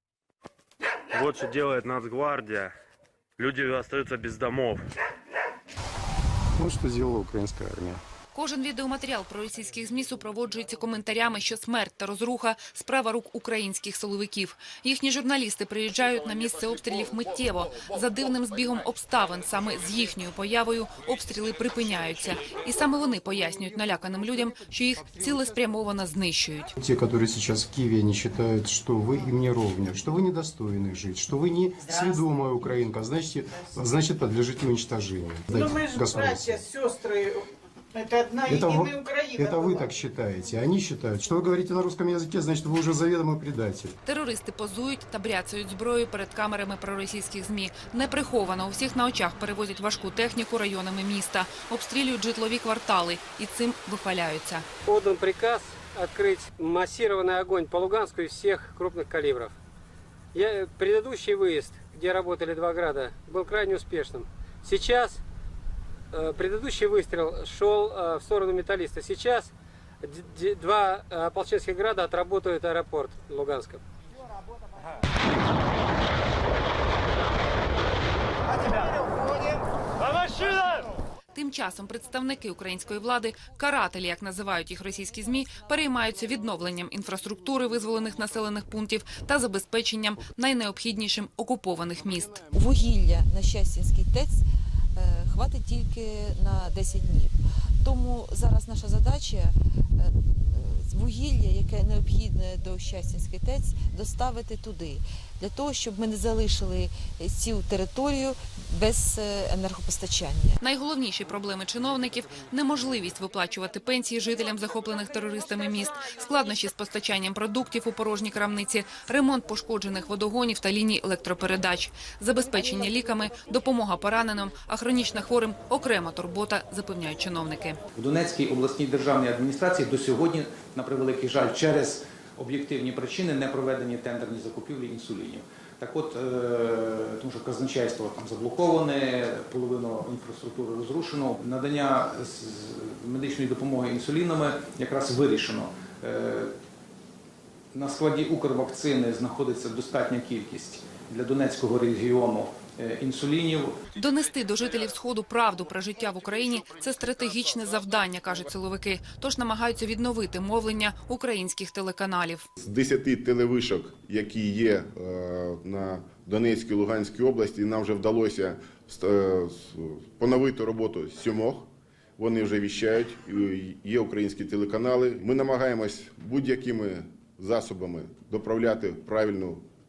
Вот что делает Нацгвардия. Люди остаются без домов. Вот что сделала украинская армия. Кожен відеоматеріал про російських змі супроводжується коментарями, що смерть та розруха справа рук українських силовиків. Їхні журналісти приїжджають на місце обстрілів миттєво. За дивним збігом обставин саме з їхньою появою обстріли припиняються, і саме вони пояснюють наляканим людям, що їх цілеспрямовано знищують. Ті, які зараз в Києві, не вважають, що ви їм не ровні, що ви недостойні жити, що ви не свідома українка. Значить, значить, підлежить уничтоженню. Ну, ми ж браття, сестри Это одна это единая вы, Украина. Это была. вы так считаете, они считают. Что вы говорите на русском языке, значит вы уже заведомо предатель. Терористи позують та бряцають зброю перед камерами проросійських змі. не приховано. у всіх на очах перевозять важку техніку районами міста, обстрілюють житлові квартали і цим вихваляються. Подан приказ відкрити масирований огонь по Луганську із всіх крупних калібрів. Я предыдущий виїзд, де працювали два града, був крайне успішним. Сейчас. Э, предыдущий выстрел шел э, в сторону металлиста. Сейчас два э, ополченских града отработают аэропорт Луганска. Тим часом представники української влади, карателі, як називають їх російські змі, переймаються відновленням інфраструктури визволених населених пунктів та забезпеченням найнеобхіднішим окупованих міст. Вугілля на Щастінській ТЕЦ тільки на 10 днів. Тому зараз наша задача е, вугілля, яке необхідне до Щастінський ТЕЦ, доставити туди, для того, щоб ми не залишили цю територію без е, енергопостачання. Найголовніші проблеми чиновників неможливість виплачувати пенсії жителям захоплених терористами міст, складнощі з постачанням продуктів у порожні крамниці, ремонт пошкоджених водогонів та ліній електропередач, забезпечення ліками, допомога пораненим, а хронічно хворим окрема турбота, запевняють чиновники. В Донецькій обласній державній адміністрації до сьогодні, на превеликий жаль, через об'єктивні причини не проведені тендерні закупівлі інсулінів. Так от, е, тому що казначейство там заблоковане, половину інфраструктури розрушено. Надання медичної допомоги інсулінами якраз вирішено. На складі Укрвакцини знаходиться достатня кількість для Донецького регіону е, інсулінів. Донести до жителів сходу правду про життя в Україні це стратегічне завдання, кажуть силовики. Тож намагаються відновити мовлення українських телеканалів. З 10 телевишок, які є е, на Донецькій Луганській області, нам вже вдалося е, поновити роботу сьомох. Вони вже віщають, є українські телеканали. Ми намагаємось будь-якими засобами доправляти правильну,